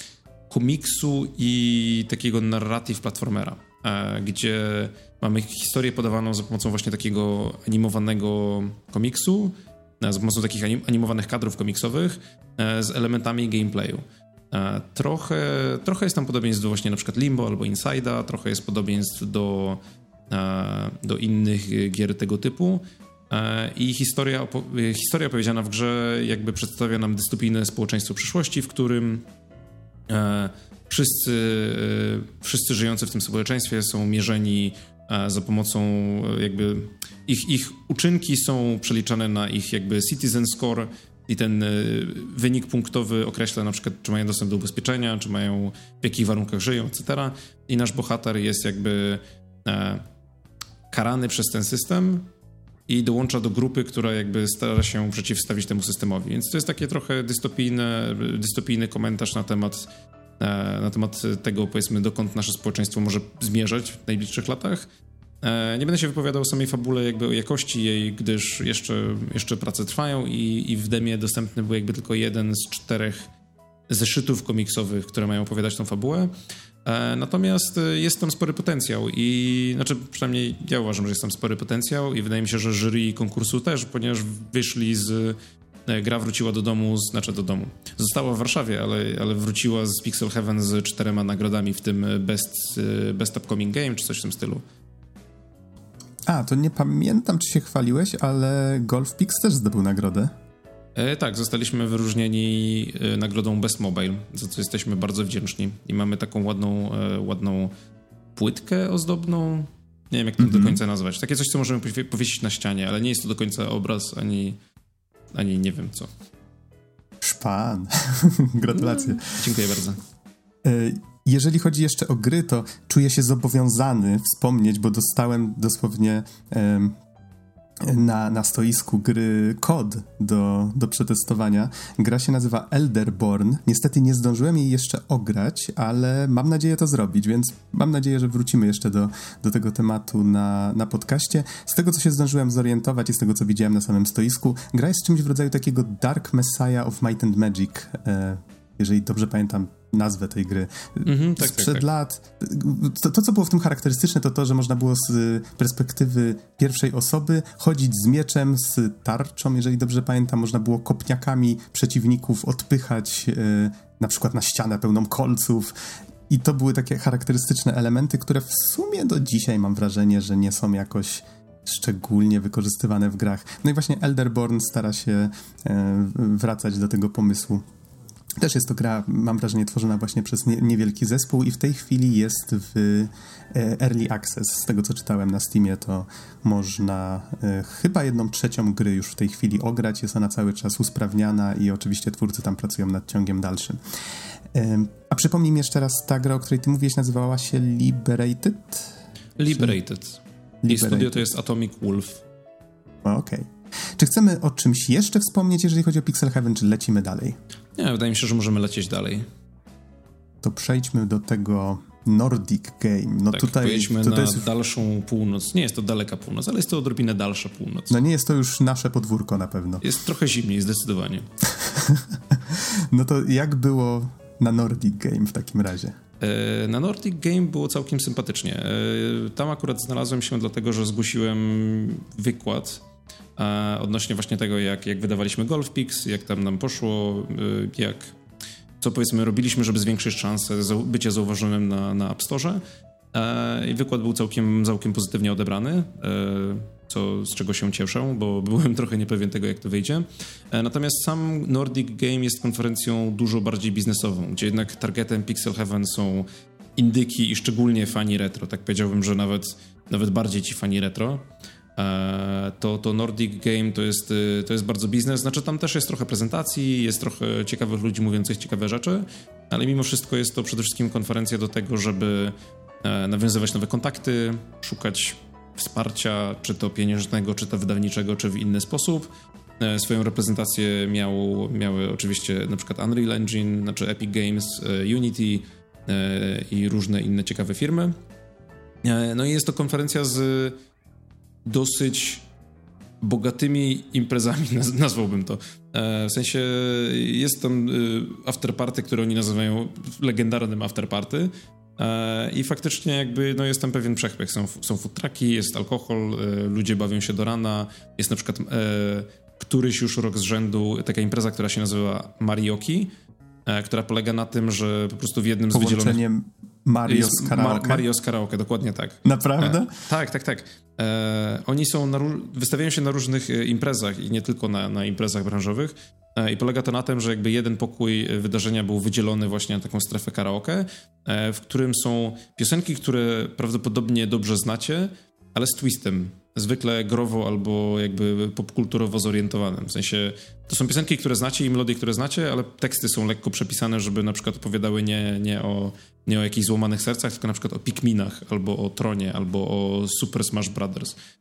komiksu i takiego narrative platformera, gdzie mamy historię podawaną za pomocą właśnie takiego animowanego komiksu, za pomocą takich animowanych kadrów komiksowych z elementami gameplayu. Trochę, trochę jest tam podobieństw do właśnie na przykład Limbo albo Inside'a, trochę jest podobieństw do, do innych gier tego typu. I historia, historia opowiedziana w grze jakby przedstawia nam dystopijne społeczeństwo przyszłości, w którym wszyscy, wszyscy żyjący w tym społeczeństwie są mierzeni za pomocą jakby ich, ich uczynki są przeliczane na ich jakby citizen score i ten e, wynik punktowy określa na przykład, czy mają dostęp do ubezpieczenia, czy mają, w jakich warunkach żyją, etc. I nasz bohater jest jakby e, karany przez ten system i dołącza do grupy, która jakby stara się przeciwstawić temu systemowi. Więc to jest takie trochę dystopijne, dystopijny komentarz na temat, e, na temat tego, powiedzmy, dokąd nasze społeczeństwo może zmierzać w najbliższych latach. E, nie będę się wypowiadał o samej fabule, jakby o jakości jej, gdyż jeszcze, jeszcze prace trwają i, i w demie dostępny był jakby tylko jeden z czterech zeszytów komiksowych, które mają opowiadać tą fabułę. E, natomiast jest tam spory potencjał i znaczy przynajmniej ja uważam, że jest tam spory potencjał i wydaje mi się, że jury konkursu też, ponieważ wyszli z e, gra wróciła do domu, znaczy do domu. Została w Warszawie, ale, ale wróciła z Pixel Heaven z czterema nagrodami, w tym Best, Best Upcoming Game czy coś w tym stylu. A, to nie pamiętam, czy się chwaliłeś, ale Golf Pix też zdobył nagrodę. E, tak, zostaliśmy wyróżnieni e, nagrodą Best Mobile, za co jesteśmy bardzo wdzięczni. I mamy taką ładną, e, ładną płytkę ozdobną. Nie wiem, jak to mm -hmm. do końca nazwać. Takie coś, co możemy powiesić na ścianie, ale nie jest to do końca obraz, ani, ani nie wiem co. Szpan. Gratulacje. No, dziękuję bardzo. E, jeżeli chodzi jeszcze o gry, to czuję się zobowiązany wspomnieć, bo dostałem dosłownie na, na stoisku gry kod do, do przetestowania. Gra się nazywa Elderborn. Niestety nie zdążyłem jej jeszcze ograć, ale mam nadzieję to zrobić, więc mam nadzieję, że wrócimy jeszcze do, do tego tematu na, na podcaście. Z tego, co się zdążyłem zorientować i z tego, co widziałem na samym stoisku, gra jest czymś w rodzaju takiego Dark Messiah of Might and Magic. E, jeżeli dobrze pamiętam nazwę tej gry. Mm-hmm, tak, Sprzed tak, tak. lat. To, to, co było w tym charakterystyczne, to to, że można było z perspektywy pierwszej osoby chodzić z mieczem, z tarczą, jeżeli dobrze pamiętam, można było kopniakami przeciwników odpychać yy, na przykład na ścianę pełną kolców. I to były takie charakterystyczne elementy, które w sumie do dzisiaj mam wrażenie, że nie są jakoś szczególnie wykorzystywane w grach. No i właśnie Elderborn stara się e, wracać do tego pomysłu. Też jest to gra, mam wrażenie, tworzona właśnie przez nie, niewielki zespół i w tej chwili jest w e, Early Access. Z tego, co czytałem na Steamie, to można e, chyba jedną trzecią gry już w tej chwili ograć. Jest ona cały czas usprawniana i oczywiście twórcy tam pracują nad ciągiem dalszym. E, a przypomnij mi jeszcze raz, ta gra, o której ty mówiłeś, nazywała się Liberated? Liberated. Czy... I studio to jest Atomic Wolf. Okej. Okay. Czy chcemy o czymś jeszcze wspomnieć, jeżeli chodzi o Pixel Heaven, czy lecimy dalej? Nie, wydaje mi się, że możemy lecieć dalej. To przejdźmy do tego Nordic Game. No tak, tutaj, tutaj na jest... dalszą północ. Nie jest to daleka północ, ale jest to odrobinę dalsza północ. No nie jest to już nasze podwórko na pewno. Jest trochę zimniej, zdecydowanie. no to jak było na Nordic Game w takim razie? E, na Nordic Game było całkiem sympatycznie. E, tam akurat znalazłem się dlatego, że zgłosiłem wykład odnośnie właśnie tego, jak, jak wydawaliśmy Golf Pix, jak tam nam poszło, y, jak co powiedzmy robiliśmy, żeby zwiększyć szanse bycia zauważonym na, na App Store. I wykład był całkiem, całkiem pozytywnie odebrany, e, co, z czego się cieszę, bo byłem trochę niepewien tego, jak to wyjdzie. E, natomiast sam Nordic Game jest konferencją dużo bardziej biznesową, gdzie jednak targetem Pixel Heaven są indyki i szczególnie fani retro. Tak powiedziałbym, że nawet, nawet bardziej ci fani retro. E, to, to Nordic Game to jest, y, to jest bardzo biznes. Znaczy tam też jest trochę prezentacji, jest trochę ciekawych ludzi mówiących ciekawe rzeczy, ale mimo wszystko jest to przede wszystkim konferencja do tego, żeby e, nawiązywać nowe kontakty, szukać wsparcia, czy to pieniężnego, czy to wydawniczego, czy w inny sposób. E, swoją reprezentację miał, miały oczywiście na przykład Unreal Engine, znaczy Epic Games, Unity i różne inne ciekawe firmy. No i jest to konferencja z dosyć bogatymi imprezami, nazwałbym to. E, w sensie jest tam afterparty, które oni nazywają legendarnym afterparty. E, I faktycznie jakby no jest tam pewien przechwyk. Są, są food trucki, jest alkohol, ludzie bawią się do rana. Jest na przykład któryś już rok z rzędu taka impreza, która się nazywa Marioki, która polega na tym, że po prostu w jednym z wydzielonych... Mario z karaoke. Ma Mario z karaoke, dokładnie tak. Naprawdę? E, tak, tak, tak. E, oni są na, wystawiają się na różnych e, imprezach i nie tylko na, na imprezach branżowych. E, I polega to na tym, że jakby jeden pokój wydarzenia był wydzielony właśnie na taką strefę karaoke, e, w którym są piosenki, które prawdopodobnie dobrze znacie, ale z twistem zwykle growo albo jakby popkulturowo zorientowanym. W sensie to są piosenki, które znacie i melodie, które znacie, ale teksty są lekko przepisane, żeby na przykład opowiadały nie, nie, o, nie o jakichś złamanych sercach, tylko na przykład o Pikminach, albo o Tronie, albo o Super Smash Brothers.